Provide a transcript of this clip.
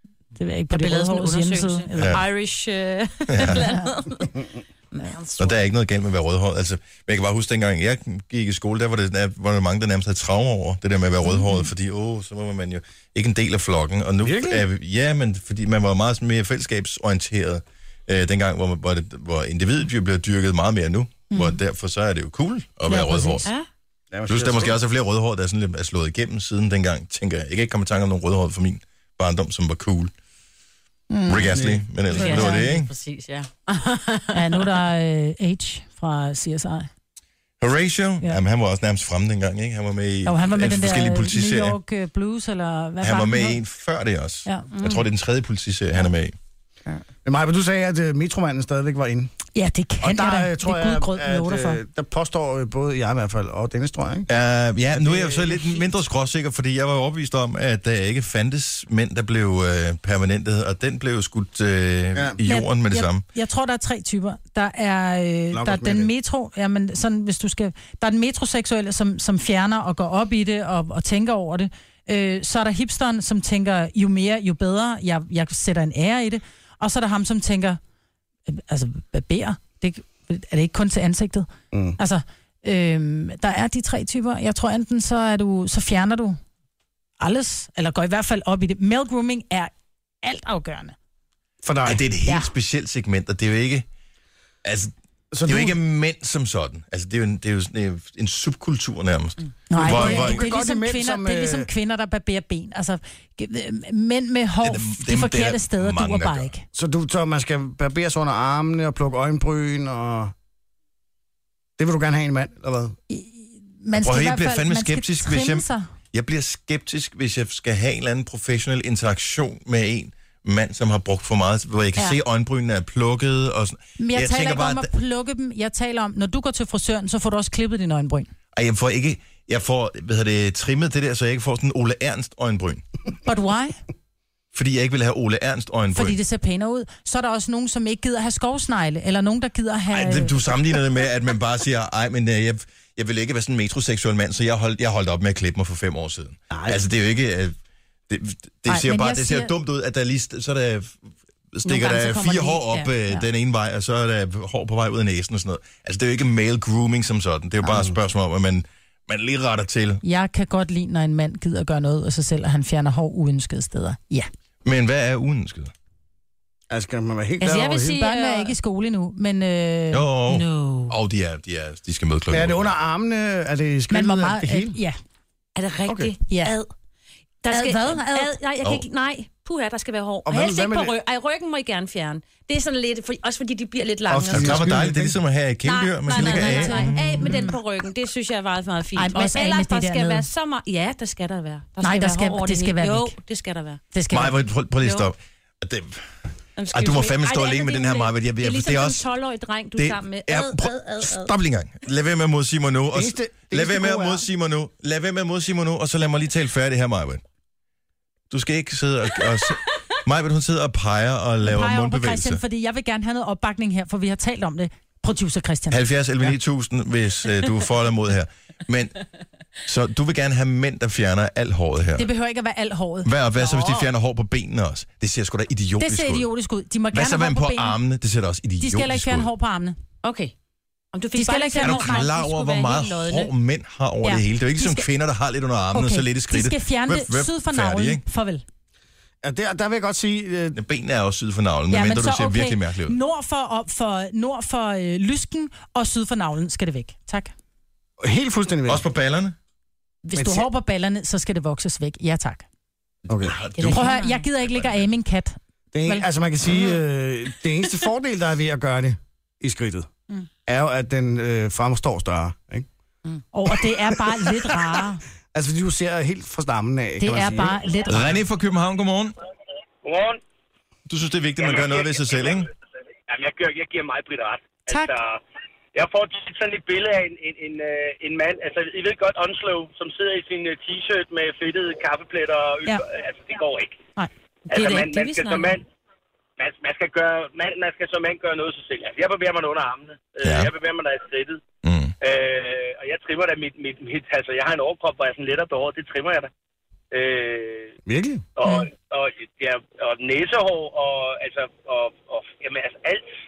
Det ved jeg ikke, på der det blev lavet sådan en rødhårets hjemmeside. undersøgelse. Eller, Eller Irish øh, et eller andet. Og der er ikke noget galt med at være rødhåret. Altså, men jeg kan bare huske, dengang jeg gik i skole, der var, det, der var der mange, der nærmest havde traume over det der med at være rødhåret, fordi åh, så var man jo ikke en del af flokken. Og nu Virkelig? er, vi- ja, men fordi man var meget sådan mere fællesskabsorienteret øh, dengang, hvor, hvor, det, hvor individet jo bliver dyrket meget mere nu. Mm. Hvor derfor så er det jo cool at være ja, rødhåret. Ja. Plus, der er måske også er flere rødhårede, der er, sådan lidt, er slået igennem siden dengang, tænker jeg. Jeg kan ikke komme i tanke om nogen rødhårede fra min barndom, som var cool. Mm. Rick Astley, men ellers det var det, ikke? Præcis, ja. ja, nu er der øh, H fra CSI. Horatio, ja. jamen, han var også nærmest fremme dengang, ikke? Han var med i Jo, han var med alle den forskellige der politiserier. New York øh, Blues, eller hvad Han var den med hed? i en før det også. Ja. Jeg tror, det er den tredje politiserie, han er med i. Men Maja, du sagde, at øh, metromanden stadigvæk var inde. Ja, det kan Og jeg der da. øh, Det tror er gudgrød jeg, med for. at øh, der påstår øh, både jeg i hvert fald, og Dennis, tror jeg, ikke? Uh, ja, nu er jeg jo Øh, så lidt mindre skråsikker, fordi jeg var jo overbevist om, at der ikke fandtes mænd, der blev uh, permanentet, og den blev jo skudt uh, ja. i jorden med det jeg, samme. Jeg, jeg tror, der er tre typer. Der er, øh, Nok der er også mere den det. metro, jamen, sådan, hvis du skal, der er den metroseksuelle, som, som fjerner og går op i det og, og tænker over det. Øh, så er der hipsteren, som tænker, jo mere, jo bedre, jeg, jeg sætter en ære i det. Og så er der ham, som tænker, øh, altså, barberer, det, er det ikke kun til ansigtet? Mm. Altså, øh, der er de tre typer. Jeg tror enten, så, er du, så fjerner du alles, eller går i hvert fald op i det. Male grooming er altafgørende. For dig. Ej, det er et helt ja. Ja. specielt segment, og det er jo ikke... Altså, så det er jo du- ikke mænd som sådan. Altså, det er jo en, det er jo sådan, øh, en subkultur nærmest. Mm. Nej, Hvor- hvor, det, hvor- hvor, det, det, Godt er ligesom imens, kvinder, som, som, det er øh, ligesom kvinder, der barberer ben. Altså, g- øh, mænd med hår, dem- de dem, der er forkerte steder, mange, duer der gør. bare ikke. Så du så man skal barbere sig under armene og plukke øjenbryn og... Det vil du gerne have en mand, eller hvad? Man Prøv at høre, Altså, i jeg hvert bliver fald- fandme man skal skeptisk, trimme hvis jeg, sig. jeg bliver skeptisk, hvis jeg skal have en eller anden professionel interaktion med en, mand, som har brugt for meget, hvor jeg kan ja. Ja. se, at øjenbrynene er plukket. Og sådan. Men jeg, jeg taler tænker ikke om at at plukke dem. Jeg taler om, når du går til frisøren, så får du også klippet dine øjenbryn. Ej, jeg får ikke... Jeg får, hvad hedder det, trimmet det der, så jeg ikke får sådan en Ole Ernst øjenbryn. But why? Fordi jeg ikke vil have Ole Ernst øjenbryn. Fordi det ser pænere ud. Så er der også nogen, som ikke gider have skovsnegle, eller nogen, der gider have... Ej, det, du sammenligner det med, at man bare siger, ej, men øh, jeg, jeg vil ikke være sådan en metroseksuel mand, så jeg holdt, jeg holdt op med at klippe mig for fem år siden. Nej. Altså, det er jo ikke... øh, Det, det Ej, ej, ser men bare jeg det ser siger- dumt ud, at der lige st- så er der stikker gange, der så kommer fire det hår lige- op ja, ja, ja. ja. den ene vej, og så er der hår på vej ud af næsen og sådan noget. Altså, det er jo ikke male grooming som sådan. Det er jo bare et spørgsmål om, at man, man lige retter til. Jeg kan godt lide, når en mand gider gøre noget af sig selv, og han fjerner hår uønskede steder. Ja. Men hvad er uønsket? Altså, skal man være helt Altså, klar jeg over vil det? sige- Børnene er ikke i skole endnu, men... Øh, Jo, no. No. og de, er, de, er, de skal møde Men klokken. er det otte. under armene? Er det man skridtet? må Er det meget... det hele? Øh, ja. Er det rigtigt? Okay. Ja. Ad. Der Ad skal, hvad? Ad? Nej, jeg kan Hov. ikke, nej, puha, der skal være hår. Og hvad- helst hvad ikke med på ryggen. Ej, ryggen må I gerne fjerne. Det er sådan lidt, for, også fordi de bliver lidt lange. Og Altså, det er dejligt. Det er ligesom at have et Nej, kæledyr, man nej, kan nej, ligge nej, af. nej, Af med den på ryggen, det synes jeg er meget, meget fint. Ej, Ej, men og også af ellers, med der det skal dernede. være så meget... Ja, der skal der være. Der Nej, der være skal- hår over det skal være hele. væk. Jo, det skal der være. Det skal Maja, være. prøv, prøv lige at Jo. stoppe. Det, Excuse Ej, du må me. fandme stå det er alene med fordi, den her, det- Maja, men jeg- Det jeg- er det er ligesom også- den 12-årige dreng, du er det sammen med. er... Ad, Prøv, ad, ad, ad. stop lige en gang. Lad være med at modsige mig nu. Og, Det eneste- det lad eneste være med at gode er- modsige mig nu. Lad være med at modsige mig nu, og så lad mig lige tale færdig her, Maja. Du skal ikke sidde og... og Maja, hun sidder og peger og laver Peger over på Christian, mundbevægelser. fordi jeg vil gerne have noget opbakning her, for vi har talt om det. Producer Christian. 70 11 9000, hvis øh, du er for eller imod her. Men, så du vil gerne have mænd, der fjerner alt håret her. Det behøver ikke at være alt håret. Hvad, og hvad så, hvis de fjerner hår på benene også? Det ser sgu da idiotisk Det ser ud. idiotisk ud. De må Hvad så gerne med have hår på på benene. armene? Det ser da også idiotisk ud. De skal heller ikke fjerne hår på armene. Okay. Om du fik De skal bare heller ikke Er du lagt mærke til, at det klar over, skulle hvor være meget helt lodne? hår mænd har over Ja. det hele? Det er jo ikke De som skal- kvinder, der har lidt under armene, okay. og så lidt i de skridtet. skal fjerne Hvem- det hvem- syd for færdig, navlen. ikke? Farvel. Ja, der, der vil jeg godt sige... Øh, Ja, Benene er også syd for navlen, medmindre du ser virkelig mærkelig ud. Nord for, op for, nord for øh, lysken og syd for navlen skal det væk. Tak. helt fuldstændig væk. Også på ballerne? Hvis Men du se- har på ballerne, så skal det vokses væk. Ja, tak. Okay. Du, Prøv at høre, jeg gider ikke ligge og af min kat. Det Vel? Mm-hmm. er, altså man kan sige, øh, det eneste fordel, der er ved at gøre det i skridtet, mm. er jo, at den øh, fremstår større. Ikke? Og det er bare lidt rarere. Altså fordi du ser helt fra stammen af, Det kan man er sige. bare lidt rarere. René fra København, godmorgen. Godmorgen. Du synes, det er vigtigt, at man gør noget ved sig selv, ikke? Jamen, jeg, gør, jeg giver mig Britt ret. Tak. Altså, jeg får tit sådan et billede af en, en, en, øh, en mand, altså I ved godt, Onslow, som sidder i sin øh, t-shirt med fedtede kaffepletter og øl. Ja. Ja. Altså, det går ikke. Nej. Altså, da man, ikke det, man vi skal som snakker mand, man, man, skal gøre, man, man skal som mand gøre noget sig selv. Altså, jeg bevæger mig under armene. Ja. Ja. Jeg bevæger mig, når jeg er strittet. Mm. Øh, og jeg trimmer da mit, mit, mit, altså jeg har en overkrop, hvor jeg er sådan lettere behåret, det trimmer jeg da. Øh, Virkelig? og, og, ja, og næsehår, og, altså, og, og jamen, altså, alt,